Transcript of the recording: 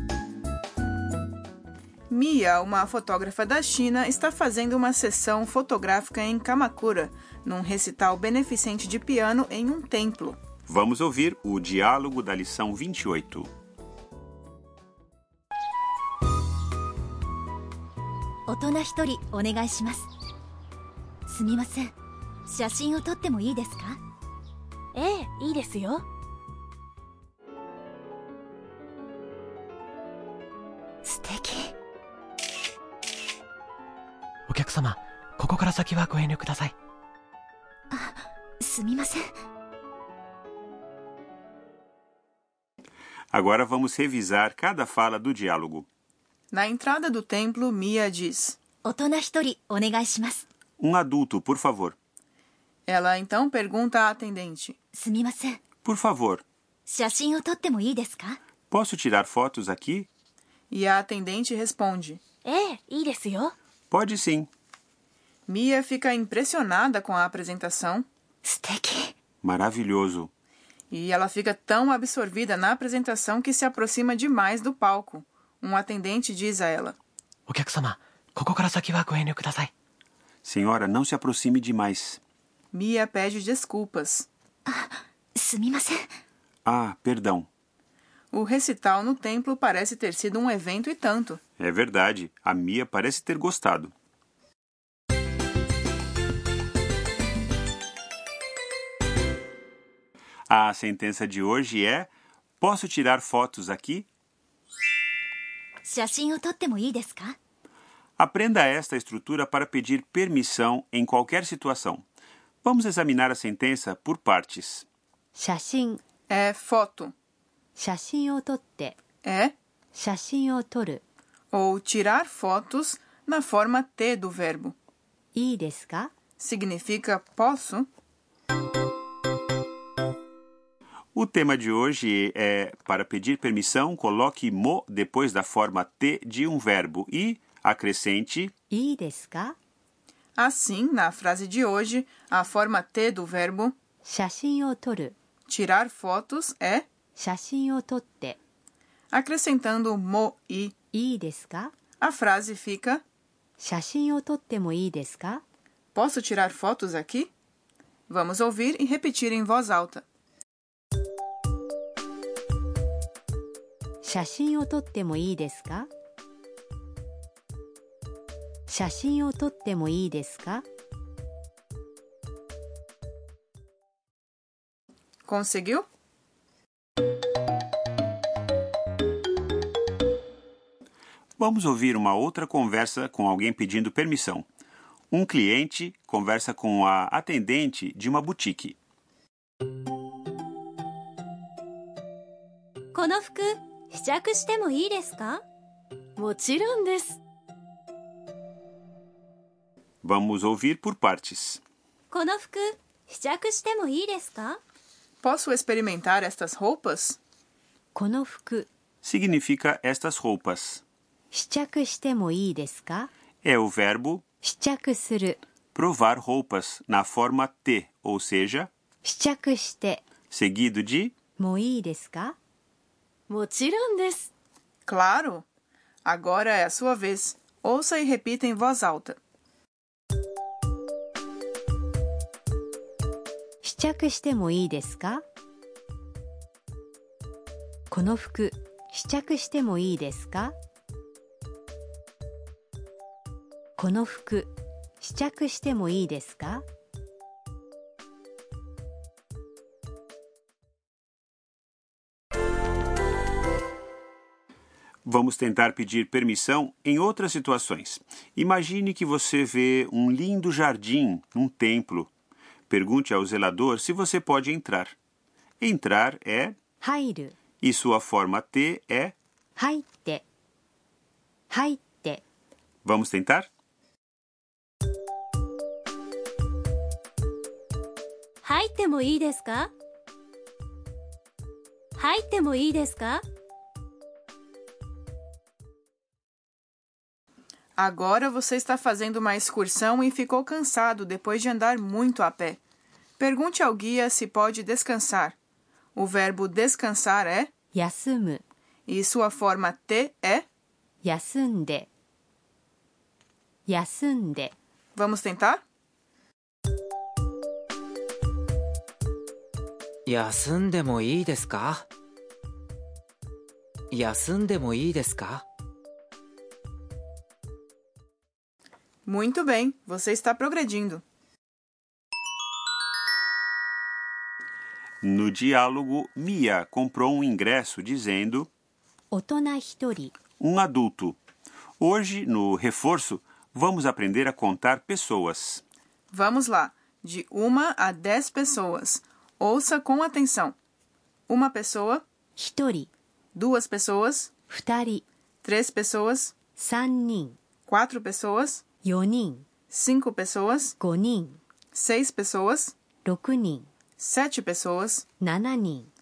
Mia, uma fotógrafa da China, está fazendo uma sessão fotográfica em Kamakura, num recital beneficente de piano em um templo. Vamos ouvir o diálogo da lição 28. 大人一人お願いしますすみません写真を撮ってもいいですかええいいですよ素敵お客様ここから先はご遠慮くださいすみません Agora vamos revisar cada fala do diálogo. Na entrada do templo, Mia diz: 大人一人お願いします Um adulto, por favor. Ela então pergunta à atendente. すみません Por favor, 写真を撮ってもいいですか posso tirar fotos aqui? E a atendente responde. ええいいですよ Pode sim, Mia fica impressionada com a apresentação 素敵 Maravilhoso. e ela fica tão absorvida na apresentação que se aproxima demais do palco. Um atendente diz a ela: お客様ここから先はご遠慮ください Senhora, não se aproxime demais. Mia pede desculpas. すみません Ah, perdão. O recital no templo parece ter sido um evento e tanto. É verdade, a Mia parece ter gostado. A sentença de hoje é: Posso tirar fotos aqui? 写真を撮ってもいいですか Aprenda esta estrutura para pedir permissão em qualquer situação. Vamos examinar a sentença por partes. 写真 É foto. 写真を撮って É 写真を撮る ou tirar fotos na forma T do verbo. いいですか Significa posso? O tema de hoje é: para pedir permissão, coloque mo depois da forma T de um verbo e acrescente いいですか Assim, na frase de hoje, a forma T do verbo 写真を撮る tirar fotos é 写真を撮って acrescentando mo e いいですか a frase fica 写真を撮ってもいいですか Posso tirar fotos aqui? Vamos ouvir e repetir em voz alta. 写真を撮ってもいいですか写真を撮ってもいいですか Conseguiu? Vamos ouvir uma outra conversa com alguém pedindo permissão. Um cliente conversa com a atendente de uma boutique. この服試着してもいいですかもちろんです Vamos ouvir por partes. この服試着してもいいですか Posso experimentar estas roupas? この服 Significa estas roupas. 試着してもいいですか É o verbo 試着する provar roupas na forma T, ou seja, 試着して seguido de もいいですかもちろんです Claro! Agora é a sua vez. Ouça e repita em voz alta. 試着してもいいですかこの服試着してもいいですかこの服試着してもいいですか Vamos tentar pedir permissão em outras situações. Imagine que você vê um lindo jardim num templo. Pergunte ao zelador se você pode entrar. Entrar é 入る e sua forma T é. 入って入って Vamos tentar? 入ってもいいですか入ってもいいですか Agora você está fazendo uma excursão e ficou cansado depois de andar muito a pé. Pergunte ao guia se pode descansar. O verbo descansar é 休む e sua forma T é. 休んで休んで Vamos tentar? 休んでもいいですか休んでもいいですか Muito bem, você está progredindo. No diálogo, Mia comprou um ingresso dizendo 大人一人 um adulto. Hoje, no reforço, vamos aprender a contar pessoas. Vamos lá, de uma a dez pessoas. Ouça com atenção: uma pessoa, 一人 duas pessoas, 二人 três pessoas, 三人 quatro pessoas, 四人 cinco pessoas, 五人 seis pessoas, 六人 sete pessoas, 七人